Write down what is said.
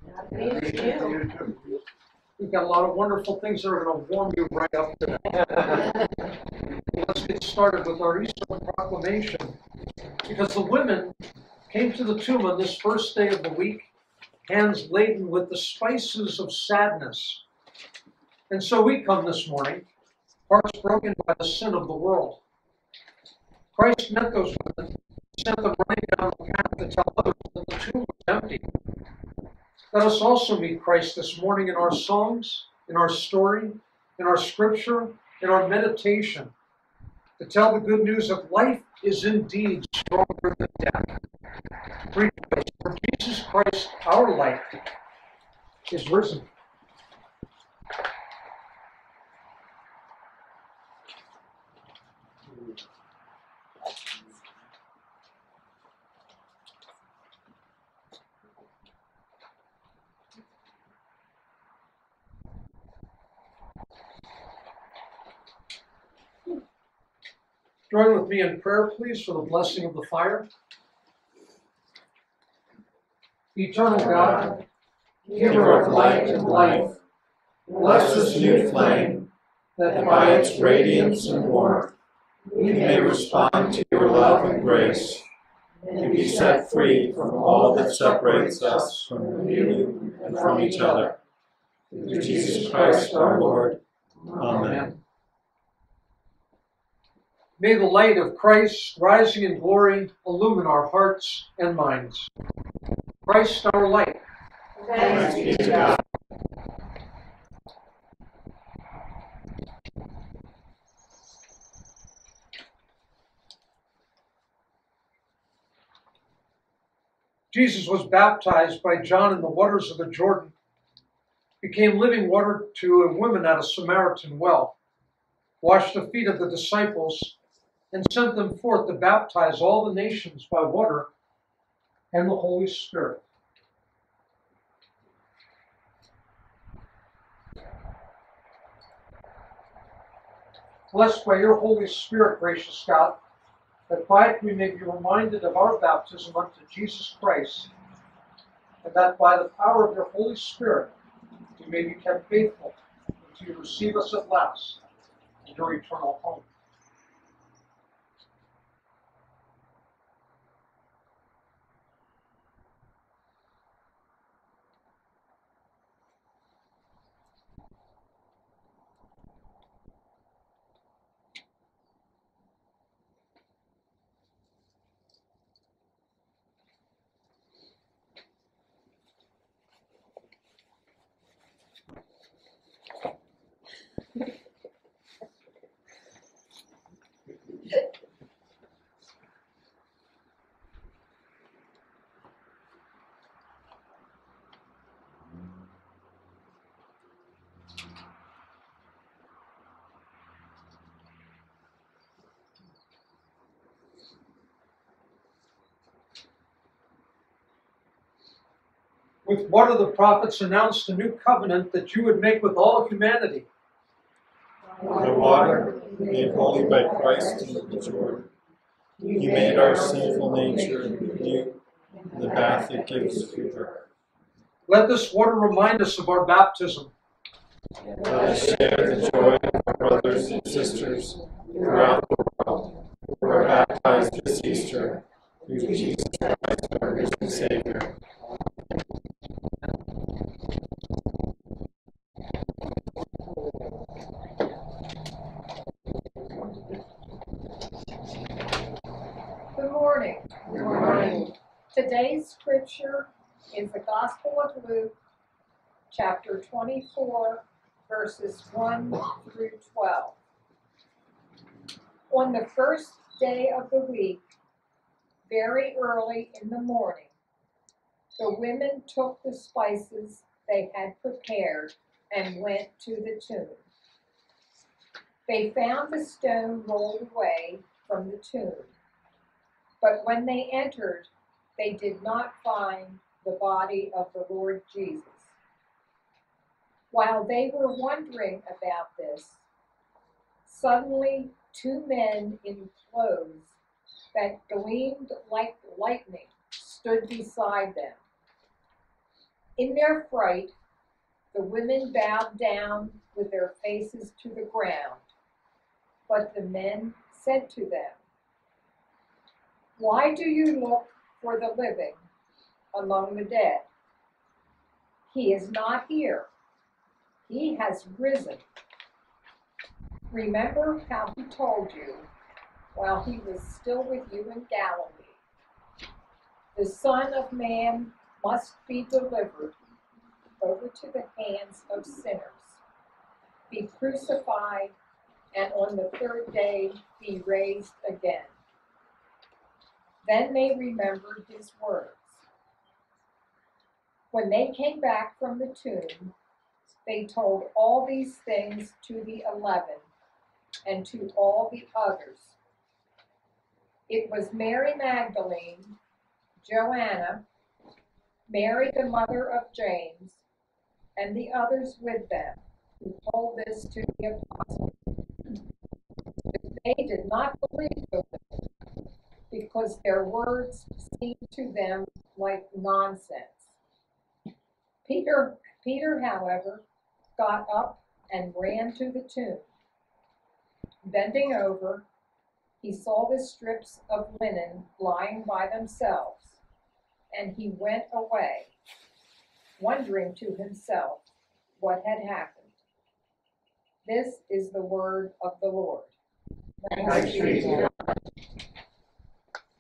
Happy Easter. We've got a lot of wonderful things that are going to warm you right up today. Let's get started with our Easter proclamation. Because the women came to the tomb on this first day of the week, hands laden with the spices of sadness. And so we come this morning, hearts broken by the sin of the world. Christ met those women, sent down the path to tell others that the tomb was empty. Let us also meet Christ this morning in our songs, in our story, in our scripture, in our meditation, to tell the good news that life is indeed stronger than death. Rejoice, for Jesus Christ, our life, is risen. Join with me in prayer, please, for the blessing of the fire. Eternal God, giver of light and life, bless this new flame, that by its radiance and warmth we may respond to your love and grace, and be set free from all that separates us from you and from each other. Through Jesus Christ our Lord. Amen. May the light of Christ rising in glory illumine our hearts and minds. Christ our light. Thanks be to God. Jesus was baptized by John in the waters of the Jordan, became living water to a woman at a Samaritan well, washed the feet of the disciples, and sent them forth to baptize all the nations by water and the Holy Spirit. Blessed by your Holy Spirit, gracious God, that by it we may be reminded of our baptism unto Jesus Christ, and that by the power of your Holy Spirit we may be kept faithful until you receive us at last in your eternal home. With one of the prophets announced a new covenant that you would make with all humanity. The water made holy by Christ in the Jordan. He made our sinful nature new, the bath it gives to Let this water remind us of our baptism. Let us share the joy of our brothers and sisters throughout the world who are baptized this Easter through Jesus Christ, our risen Savior. Good morning. Good morning. Today's scripture is the Gospel of Luke, chapter 24, verses 1 through 12. On the first day of the week, very early in the morning, the women took the spices they had prepared and went to the tomb. They found the stone rolled away from the tomb. But when they entered, they did not find the body of the Lord Jesus. While they were wondering about this, suddenly two men in clothes that gleamed like lightning stood beside them. In their fright, the women bowed down with their faces to the ground. But the men said to them, Why do you look for the living among the dead? He is not here. He has risen. Remember how he told you while he was still with you in Galilee. The Son of Man must be delivered over to the hands of sinners, be crucified, and on the third day be raised again. Then they remembered his words. When they came back from the tomb, they told all these things to the eleven and to all the others. It was Mary Magdalene, Joanna, Mary the mother of James, and the others with them who told this to the apostles. But they did not believe them because their words seemed to them like nonsense. Peter, Peter, however, got up and ran to the tomb. Bending over, he saw the strips of linen lying by themselves, and he went away, wondering to himself what had happened. This is the word of the Lord.